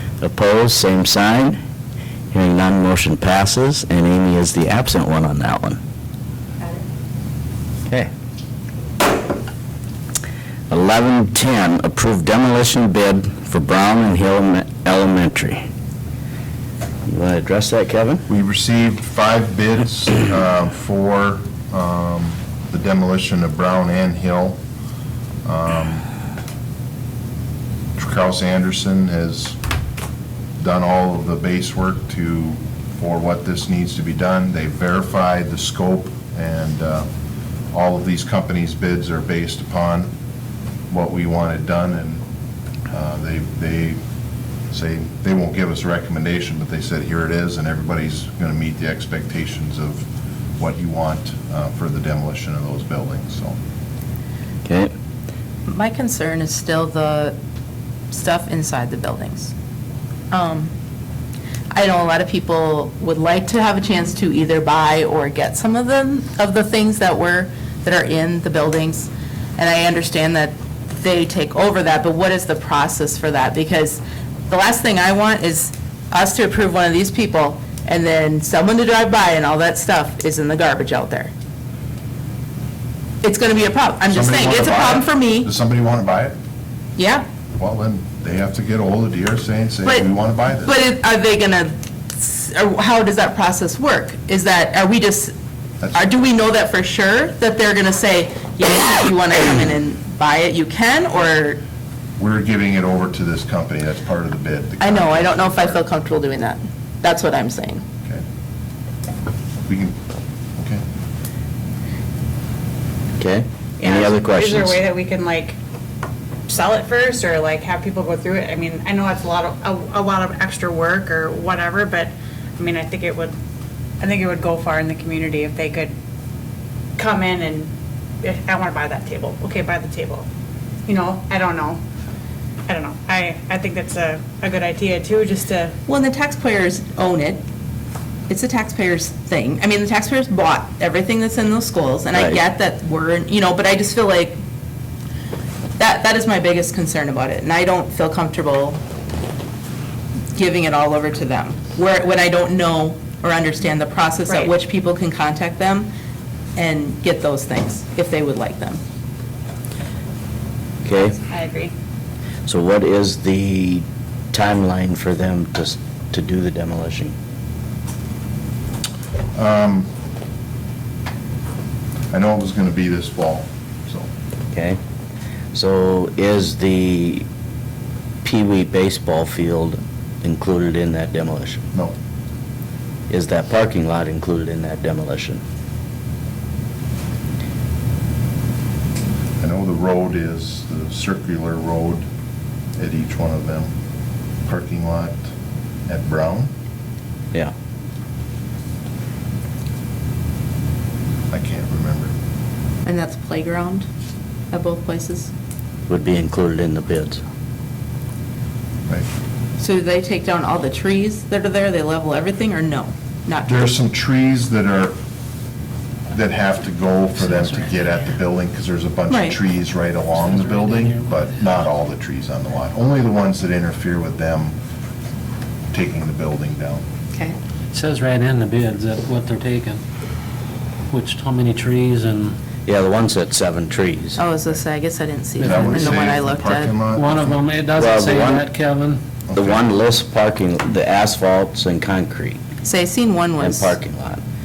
Opposed, same sign. Hearing none, motion passes, and Amy is the absent one on that one. Okay. 1110, approve demolition bid for Brown and Hill Me- Elementary. You want to address that, Kevin? We received five bids uh, for um, the demolition of Brown and Hill. Um, Kraus Anderson has done all of the base work to, for what this needs to be done. They verified the scope, and uh, all of these companies' bids are based upon what we wanted done, and uh, they, they say, they won't give us a recommendation, but they said, here it is, and everybody's going to meet the expectations of what you want uh, for the demolition of those buildings, so. Okay, My concern is still the stuff inside the buildings. Um, I know a lot of people would like to have a chance to either buy or get some of them, of the things that were, that are in the buildings. And I understand that they take over that, but what is the process for that? Because the last thing I want is us to approve one of these people and then someone to drive by and all that stuff is in the garbage out there. It's going to be a problem. I'm just Somebody saying, wanna it's a buy problem it? for me. Does somebody want to buy it? Yeah, Well, then, they have to get ahold of DRC and say, But- we want to buy this. but it- are they gonna, s- or how does that process work? Is that, are we just, That's- are, do we know that for sure, that they're gonna say, yes, if you wanna come in and buy it, you can, or, We're giving it over to this company, that's part of the bid. The I know, I don't know if I feel comfortable doing that. That's what I'm saying. Okay. We can, okay. okay. Yeah, Any other Is there a questions? way that we can like sell it first or like have people go through it? I mean, I know it's a lot of, a, a lot of extra work or whatever, but I mean, I think it would, I think it would go far in the community if they could come in and, "Eh, I want to buy that table. Okay, buy the table. You know, I don't know. I don't know. I, I think that's a, a good idea too, just to, Well, the taxpayers own it. It's the taxpayers' thing. I mean, the taxpayers bought everything that's in those schools, and I Right. get that we're, you know, but I just feel like that, that is my biggest concern about it, and I don't feel comfortable giving it all over to them, where, when I don't know or understand the process at Right. which people can contact them and get those things, if they would like them. Okay, I agree. so what is the timeline for them to, s- to do the demolition? Um, I know it was going to be this fall, so. Okay, so is the Pee Wee baseball field included in that demolition? No, Is that parking lot included in that demolition? I know the road is the circular road at each one of them. Parking lot at Brown. Yeah. I can't remember. And that's playground at both places? Would be included in the bids. Right. So do they take down all the trees that are there, they level everything, or no? Not There are some trees that are, that have to go for them to get at the building, because there's a bunch Right. of trees right along the building, but not all the trees on the lot. Only the ones that interfere with them taking the building down. Okay. It Says right in the bids that what they're taking, which, how many trees and Yeah, the one's at seven trees. Oh, so I guess I didn't see Yeah, that That in would the save one I the looked parking at. lot. one of them, it Well, doesn't the say one- that, Kevin. The Okay. one lists parking, the asphalts and concrete So I seen one and was. parking lot.